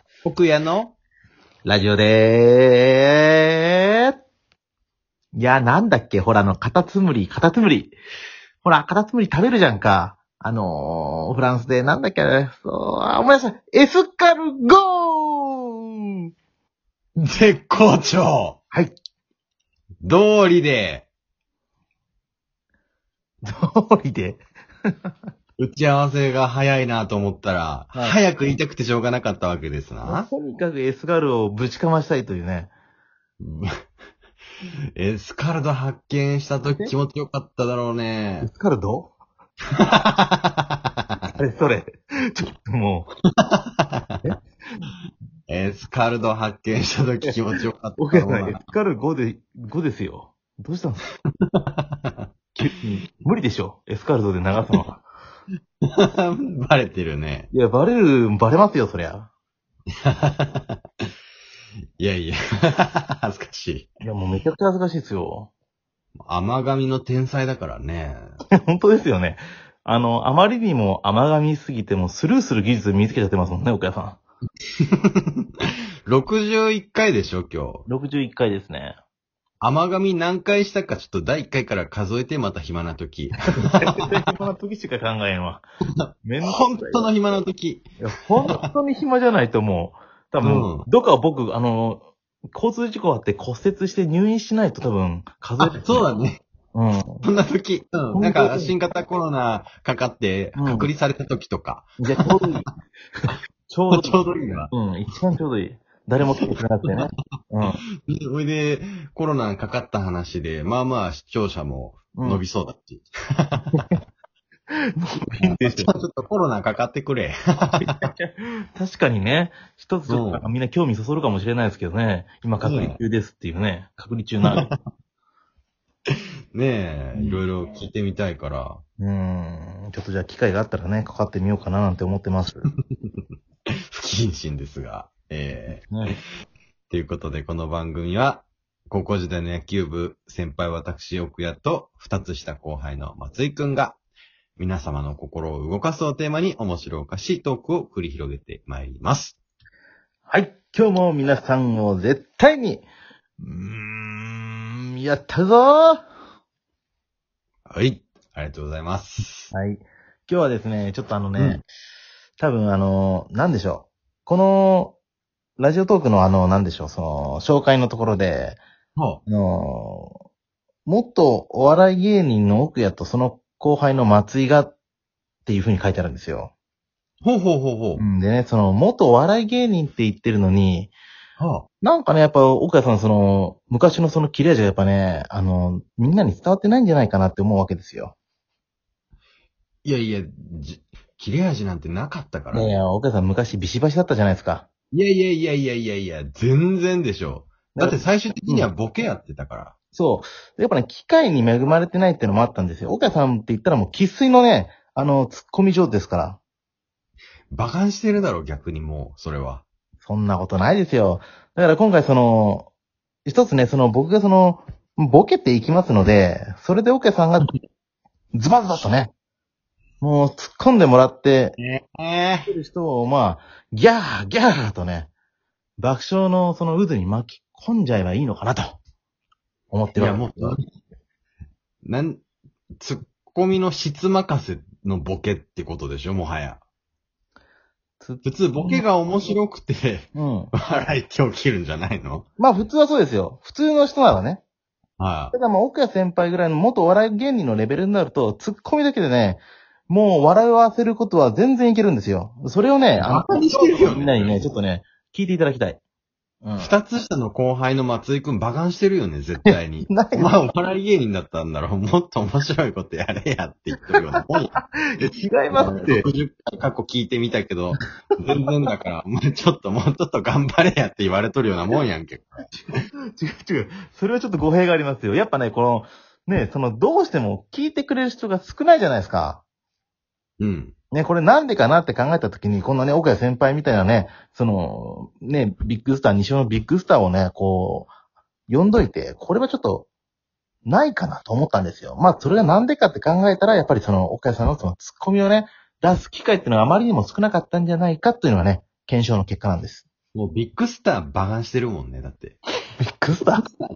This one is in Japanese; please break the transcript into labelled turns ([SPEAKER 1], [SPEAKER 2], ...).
[SPEAKER 1] 奥屋の
[SPEAKER 2] ラジオでーす。いや、なんだっけ、ほら、あの、カタツムリ、カタツムリ。ほら、カタツムリ食べるじゃんか。あのー、フランスで、なんだっけ、そう、あ、思い出した。エスカルゴー
[SPEAKER 1] 絶好調
[SPEAKER 2] はい。
[SPEAKER 1] 道理で、
[SPEAKER 2] 通りで。
[SPEAKER 1] 打ち合わせが早いなと思ったら、
[SPEAKER 2] はい
[SPEAKER 1] 早く言いたくてしょうがなかったわけですな。
[SPEAKER 2] とにかくエスカルをぶちかましたいというね。
[SPEAKER 1] エスカルド発見したとき気持ちよかっただろうね
[SPEAKER 2] エ。スカルドあれ、それ。ちょっともう、
[SPEAKER 1] エスカルド発見したとき気持ちよかった
[SPEAKER 2] 奥
[SPEAKER 1] だ
[SPEAKER 2] 屋さ
[SPEAKER 1] ろ
[SPEAKER 2] ん、
[SPEAKER 1] う
[SPEAKER 2] エ
[SPEAKER 1] な。
[SPEAKER 2] スカルゴで、5ですよ。どうしたんですか 急に無理でしょエスカルドで流すのは。
[SPEAKER 1] バレてるね。
[SPEAKER 2] いや、バレる、バレますよ、そりゃ。
[SPEAKER 1] いや いや、恥ずかしい。
[SPEAKER 2] いや、もうめちゃくちゃ恥ずかしいですよ。
[SPEAKER 1] 甘神の天才だからね。
[SPEAKER 2] 本当ですよね。あの、あまりにも甘噛みすぎて、もうスルーする技術見つけちゃってますもんね、岡谷さ
[SPEAKER 1] 61回でしょ、今
[SPEAKER 2] ん。
[SPEAKER 1] 日。
[SPEAKER 2] 61回です ね。
[SPEAKER 1] 甘神何回したかちょっと第1回から数えてまた暇な時。
[SPEAKER 2] 暇な時しか考えんわ。めんどくさい
[SPEAKER 1] 本当の暇な時。
[SPEAKER 2] いや本当に暇じゃないと思う。多分、
[SPEAKER 1] うん
[SPEAKER 2] どっか僕、あの、交通事故あって骨折して入院しないと多分、数え
[SPEAKER 1] あ
[SPEAKER 2] て、
[SPEAKER 1] そう だね。
[SPEAKER 2] うん。
[SPEAKER 1] そんな時。うん。なんか新型コロナかかって
[SPEAKER 2] うん
[SPEAKER 1] 隔離された時とか。
[SPEAKER 2] じゃあ、ちょうどいい。 ちょう
[SPEAKER 1] ち
[SPEAKER 2] ど
[SPEAKER 1] ょ
[SPEAKER 2] いう
[SPEAKER 1] どいいわ。
[SPEAKER 2] い。うん、一番ちょうどいい。誰も来てくれなくてね。
[SPEAKER 1] それで、コロナかかった話で、まあまあ視聴者も
[SPEAKER 2] うん。
[SPEAKER 1] 伸びそう だって。
[SPEAKER 2] うんでし
[SPEAKER 1] ち
[SPEAKER 2] ょ
[SPEAKER 1] ょっとコロナかかってくれ。
[SPEAKER 2] 確かにね、一つちょっとなんか
[SPEAKER 1] う
[SPEAKER 2] みんな興味そそるかもしれないですけどね、今隔離中ですっていうね、隔離中な る。
[SPEAKER 1] ねえ、いろいろ聞いてみたいから。
[SPEAKER 2] うーん、ちょっとじゃあ機会があったらね、かかってみようかななんて思ってます。
[SPEAKER 1] 不謹慎ですが。ええ
[SPEAKER 2] ね
[SPEAKER 1] ということで、この番組は、高校時代の野球部、先輩私、奥谷と、二つ下後輩の松井くんが、皆様の心を動かすをテーマに面白おかしいトークを繰り広げてまいります。
[SPEAKER 2] はい、今日も皆さんを絶対に、うーん、やったぞー
[SPEAKER 1] はい。ありがとうございます。
[SPEAKER 2] はい。今日はですね、ちょっとあのね、
[SPEAKER 1] うん
[SPEAKER 2] 多分あの、なんでしょう。この、ラジオトークのあの、なんでしょう、その、紹介のところで、
[SPEAKER 1] そ
[SPEAKER 2] あのー、もっとお笑い芸人の奥やとその後輩の松井がっていう風に書いてあるんですよ。
[SPEAKER 1] う。ほうほうほうほう。
[SPEAKER 2] うん、でね、その、元お笑い芸人って言ってるのに、
[SPEAKER 1] はあ
[SPEAKER 2] なんかね、やっぱ奥谷さんその、昔のその切れ味がやっぱね、あの、みんなに伝わってないんじゃないかなって思うわけですよ。
[SPEAKER 1] いやいや、じ切れ味なんてなかったから、
[SPEAKER 2] いやいや、奥谷さん昔ビシバシだったじゃないですか。
[SPEAKER 1] いやいやいやいやいやいや、全然でしょう。だって最終的にはボケやってたから。
[SPEAKER 2] そう。やっぱね、機会に恵まれてないってのもあったんですよ。岡谷さんって言ったらもう喫水のね、あの、突っ込み上手ですから。
[SPEAKER 1] 馬鹿にしてるだろ、逆にもう、それは。
[SPEAKER 2] そんなことないですよ。だから今回その、一つね、その僕がその、ボケていきますので、それでオケさんが、ズバズバっとね、もう突っ込んでもらって、
[SPEAKER 1] ええ
[SPEAKER 2] 来る人をまあ、ギャー、ギャーとね、爆笑のその渦に巻き込んじゃえばいいのかなと、思って
[SPEAKER 1] い
[SPEAKER 2] る
[SPEAKER 1] や、
[SPEAKER 2] わけ
[SPEAKER 1] も
[SPEAKER 2] ですよ
[SPEAKER 1] う、なん、ツッコミの質任せのボケってことでしょ、もはや。
[SPEAKER 2] つ
[SPEAKER 1] 普通、ボケが面白くて、
[SPEAKER 2] うん。
[SPEAKER 1] 笑いって起きるんじゃないの
[SPEAKER 2] まあ普通はそうですよ。普通の人ならね。
[SPEAKER 1] は
[SPEAKER 2] ただまあ、奥谷先輩ぐらいの元お笑い芸人のレベルになると、ツッコミだけでね、もう笑わせることは全然いけるんですよ。それをね、あ
[SPEAKER 1] バカにしてるよね
[SPEAKER 2] みんなにね、ちょっとね、聞いていただきたい。うん。
[SPEAKER 1] い。。二つ下の後輩の松井くん、馬鹿にしてるよね、絶対に
[SPEAKER 2] ない
[SPEAKER 1] お前、お笑い芸人だったんだろもっと面白いことやれやって言ってるようなもん。
[SPEAKER 2] 違いますって。
[SPEAKER 1] 60回過去聞いてみたけど、全然だから、お前ちょっともうちょっと頑張れやって言われとるようなもんやんけ。
[SPEAKER 2] 違う違う。それはちょっと語弊がありますよ。やっぱね、この、ね、その、どうしても聞いてくれる人が少ないじゃないですか。
[SPEAKER 1] うん。
[SPEAKER 2] ね、これなんでかなって考えたときに、こんなね、岡谷先輩みたいなね、その、ね、ビッグスター、西尾のビッグスターをね、こう、呼んどいて、これはちょっと、ないかなと思ったんですよ。まあ、それがなんでかって考えたら、やっぱりその、岡谷さんのそのツッコミをね、出す機会っていうのはあまりにも少なかったんじゃないかっていうのがね、検証の結果なんです。
[SPEAKER 1] もうビッグスターバカンしてるもんね、だって。
[SPEAKER 2] ビッグスター